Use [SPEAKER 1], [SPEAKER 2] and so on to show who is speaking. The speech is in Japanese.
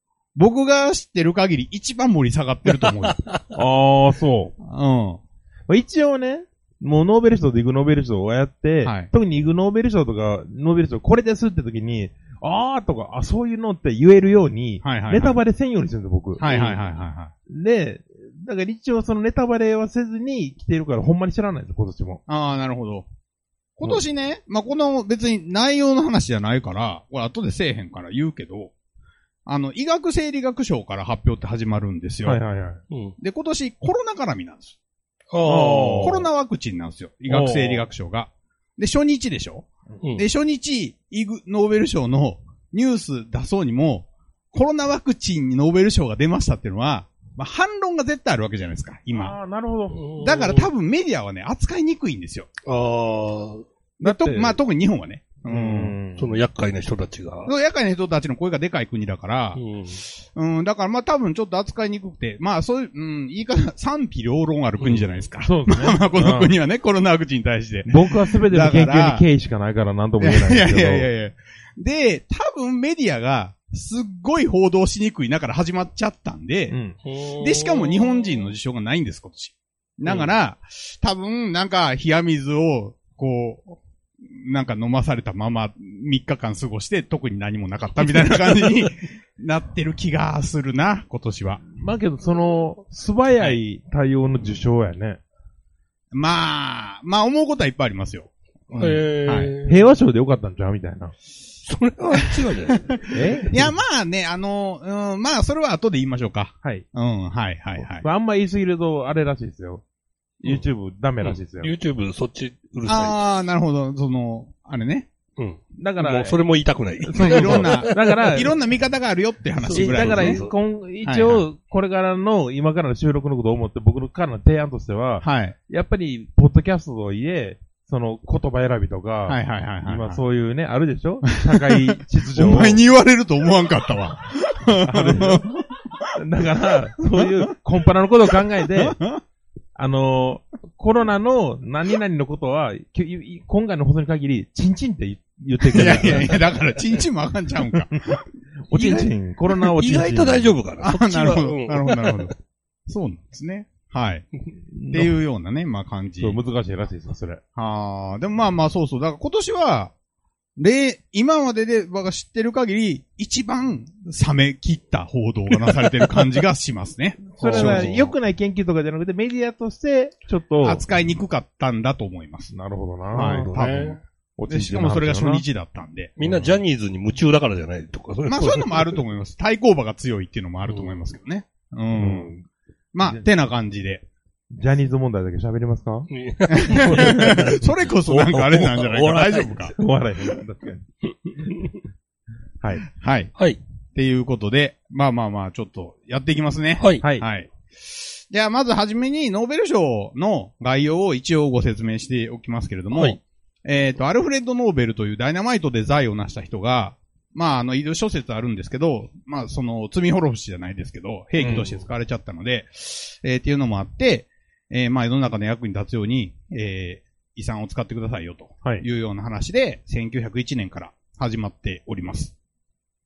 [SPEAKER 1] 僕が知ってる限り一番盛り下がってると 思うよ。
[SPEAKER 2] ああ、そう。
[SPEAKER 1] う
[SPEAKER 2] まあ一応ね、もうノーベル賞とイグノーベル賞をやって、
[SPEAKER 1] はい
[SPEAKER 2] 特にイグノーベル賞とか、ノーベル賞これですって時に、あーとか、あ、そういうのって言えるように、
[SPEAKER 1] はいはいはい
[SPEAKER 2] ネタバレせんようにしてるんですよ、僕。
[SPEAKER 1] ん。はいはいはいはいはい。
[SPEAKER 2] で、だから一応そのネタバレはせずに来てるから、ほんまに知らないんですよ、今年も。
[SPEAKER 1] ああ、なるほど。今年ね、まあ、この別に内容の話じゃないから、これ後でせえへんから言うけど、あの、医学生理学賞から発表って始まるんですよ。
[SPEAKER 2] はいはいはい。
[SPEAKER 3] うん。
[SPEAKER 1] で、今年コロナ絡みなんです。
[SPEAKER 2] おー
[SPEAKER 1] コロナワクチンなんですよ。医学生理学賞が。で、初日でしょ
[SPEAKER 3] うん
[SPEAKER 1] で、初日、イグ、ノーベル賞のニュース出そうにも、コロナワクチンにノーベル賞が出ましたっていうのは、まあ、反論が絶対あるわけじゃないですか、今。
[SPEAKER 2] ああ、なるほど。
[SPEAKER 1] だから多分メディアはね、扱いにくいんですよ。
[SPEAKER 3] ああ、
[SPEAKER 1] だと
[SPEAKER 2] だって
[SPEAKER 1] まあ特に日本はね。う。
[SPEAKER 2] うんん
[SPEAKER 3] その厄介な人たちが。
[SPEAKER 1] そう、厄介な人たちの声がでかい国だから、
[SPEAKER 3] うん
[SPEAKER 1] うん、だからまあ多分ちょっと扱いにくくて、まあそういう、うん、言い方、 賛否両論ある国じゃないですか。
[SPEAKER 2] そうですね。
[SPEAKER 1] まあこの国はね、コロナワクチンに対して。
[SPEAKER 2] 僕は全ての研
[SPEAKER 1] だか
[SPEAKER 2] 究
[SPEAKER 1] ら
[SPEAKER 2] に敬意しかないから何と
[SPEAKER 1] い
[SPEAKER 2] も言えないんです
[SPEAKER 1] やいや
[SPEAKER 2] け
[SPEAKER 1] いやいや。で、多分メディアが、すっごい報道しにくい中から始まっちゃったんで、
[SPEAKER 2] ど。うん。
[SPEAKER 1] で、しかも日本人の事象がないんです、今年。だから、多分、なんか、冷や水を、こう、なんか飲まされたまま3日間過ごして、特に何もなかったみたいな感じ になってる気がするな、今年は。
[SPEAKER 2] まあけど、その、素早い対応の受賞やね。
[SPEAKER 1] まあ、まあ思うことはいっぱいありますよ。うん
[SPEAKER 3] えー
[SPEAKER 1] は
[SPEAKER 2] 平和賞でよかったんちゃうみたいな。
[SPEAKER 3] それは違うじゃない
[SPEAKER 2] え
[SPEAKER 1] いや、まあね、あの、うん、まあ、それは後で言いましょうか。
[SPEAKER 2] はい。
[SPEAKER 1] うん、はい、はい、はい。
[SPEAKER 2] あんま言い過ぎると、あれらしいですよ。
[SPEAKER 3] うん
[SPEAKER 2] YouTube ダメらしいですよ。
[SPEAKER 3] YouTube そっちうるさ
[SPEAKER 1] ああ、なるほど、その、あれね。
[SPEAKER 3] い。うん。
[SPEAKER 2] だか
[SPEAKER 3] も
[SPEAKER 2] ら、
[SPEAKER 3] うそれも言いたくない。
[SPEAKER 2] そうそう
[SPEAKER 1] いろん な
[SPEAKER 2] だから、
[SPEAKER 1] いろんな見方があるよって話ぐら
[SPEAKER 2] だ
[SPEAKER 1] い。
[SPEAKER 2] から、
[SPEAKER 3] ね
[SPEAKER 2] 今
[SPEAKER 1] はい
[SPEAKER 2] 一
[SPEAKER 1] は
[SPEAKER 2] 応、これからの、今からの収録のことを思って、僕のからの提案としては、
[SPEAKER 1] はい。
[SPEAKER 2] やっぱり、ポッドキャストとはいえ、その、言葉選びとか、
[SPEAKER 1] はい、はい、はい。はい
[SPEAKER 2] 今そういうね、あるでしょ社会秩序 を
[SPEAKER 1] お前に言われると思わんかったわ。
[SPEAKER 2] あるでしょだから、そういうコンパラのことを考えて、あのコロナの何々のことは、きい今回の放送に限り、チンチンって言言って
[SPEAKER 1] い
[SPEAKER 2] くれ
[SPEAKER 1] やいやいや、だから、ちんちんもあかんちゃうん か。
[SPEAKER 2] おちんちん、コロナおちん
[SPEAKER 3] 意
[SPEAKER 2] ちん。
[SPEAKER 3] 外と大丈夫かな。そ
[SPEAKER 1] あ
[SPEAKER 3] っち
[SPEAKER 1] な
[SPEAKER 3] は
[SPEAKER 1] るほど
[SPEAKER 3] う、ん
[SPEAKER 1] なるほど、なるほど。そうなんですね。はい。っていうようなね、まあ感じ
[SPEAKER 2] そ。う、難しいらしいですよ、それ。。
[SPEAKER 1] はあ、でもまあまあそうそう。だから今年は、で、今までで僕が知ってる限り、一番冷め切った報道がなされてる感じがします ね
[SPEAKER 2] それは、
[SPEAKER 1] 正直
[SPEAKER 2] 良くない研究とかじゃなくて、メディアとして、ちょっと、
[SPEAKER 1] 扱いにくかったんだと思います。
[SPEAKER 2] なるほどな。
[SPEAKER 1] はい、多
[SPEAKER 3] ほどね
[SPEAKER 1] 分。
[SPEAKER 2] おちん
[SPEAKER 1] で
[SPEAKER 2] ち
[SPEAKER 1] し
[SPEAKER 2] ん
[SPEAKER 1] か
[SPEAKER 2] の
[SPEAKER 1] も
[SPEAKER 2] 話
[SPEAKER 1] それが
[SPEAKER 2] だ
[SPEAKER 1] 初
[SPEAKER 2] な。
[SPEAKER 1] 日だったんで。
[SPEAKER 3] みんなジャニーズに夢中だからじゃないとか。
[SPEAKER 1] まあそういうのもあると思います。対抗馬が強いっていうのもあると思いますけどね。う。
[SPEAKER 2] うんん。
[SPEAKER 1] まあ、てな感じで。
[SPEAKER 2] ジャニーズ問題だけ喋ります か
[SPEAKER 1] それこそなんかあれなんじゃない
[SPEAKER 3] お
[SPEAKER 1] か。
[SPEAKER 3] お
[SPEAKER 1] 大丈夫か。
[SPEAKER 2] 終わらへん。確かに。 はい。
[SPEAKER 1] はい。っ
[SPEAKER 3] はい。
[SPEAKER 1] ていうことで、まあまあまあ、ちょっとやっていきますね。
[SPEAKER 3] はい。
[SPEAKER 2] はい。
[SPEAKER 1] はい。じゃあ、まずはじめに、ノーベル賞の概要を一応ご説明しておきますけれども、
[SPEAKER 3] はい
[SPEAKER 1] えっ、と、アルフレッド・ノーベルというダイナマイトで財を成した人が、まあ、あの、いろいろ諸説あるんですけど、まあ、その、罪滅ぼしじゃないですけど、兵器として使われちゃったので、えーっていうのもあって、えーまあ、世の中の役に立つように、えー遺産を使ってくださいよ、と
[SPEAKER 2] はい。
[SPEAKER 1] いうような話で、1901年から始まっております。